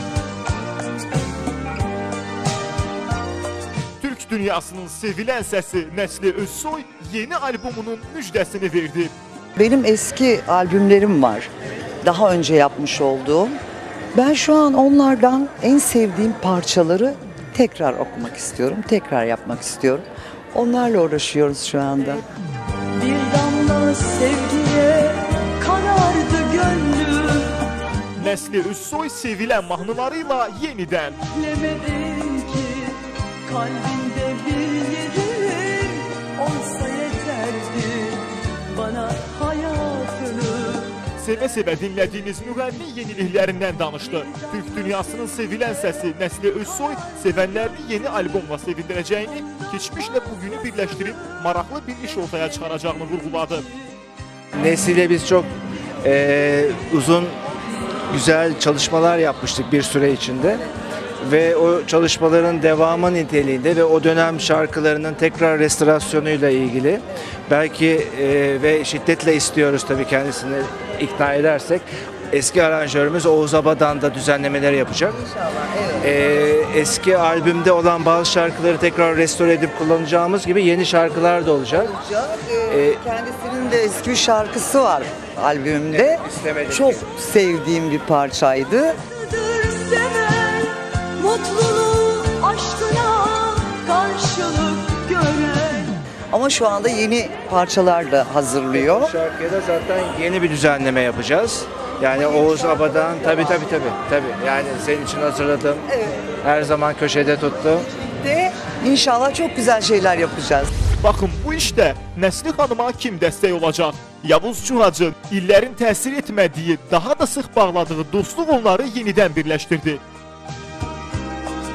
Türk dünyasının sevilen sesi Nesli Özsoy yeni albumunun müjdesini verdi. Benim eski albümlerim var. Daha önce yapmış olduğum. Ben şu an onlardan en sevdiğim parçaları tekrar okumak istiyorum. Tekrar yapmak istiyorum. Onlarla uğraşıyoruz şu anda. Bir damla sevgiye karardı gönlüm Nesli Özsoy sevilen mahnılarıyla yeniden Bilemedim ki kalbinde bir yerin olsa seve-seve dinlediğiniz müğenni yeniliklerinden danıştı. Türk dünyasının sevilen sesi Nesli Özsoy sevenlerini yeni albomla sevindireceğini, geçmişle bugünü birleştirip maraklı bir iş ortaya çıkaracağını vurguladı. Nesli'yle biz çok eee, uzun güzel çalışmalar yapmıştık bir süre içinde ve o çalışmaların devamı niteliğinde ve o dönem şarkılarının tekrar restorasyonuyla ilgili belki eee, ve şiddetle istiyoruz tabii kendisini ikna edersek eski aranjörümüz Oğuz Abadan da düzenlemeler yapacak. Eee, eski albümde olan bazı şarkıları tekrar restore edip kullanacağımız gibi yeni şarkılar da olacak. Ee, Kendisinin de eski bir şarkısı var albümümde. istemedik. Çok sevdiğim bir parçaydı. Mutluluğu aşkına karşılık gören Ama şu anda yeni parçalar da hazırlıyor. Şarkıya da zaten yeni bir düzenleme yapacağız. Yani Oğuz Abadan tabi tabi tabi tabi yani senin için hazırladım. Her zaman köşede tuttum. De inşallah çok güzel şeyler yapacağız. Bakın bu işte Nesli Hanım'a kim destek olacak? Yavuz Çuhacı illerin təsir etmədiyi, daha da sıx bağladığı dostluq onları yenidən birləşdirdi.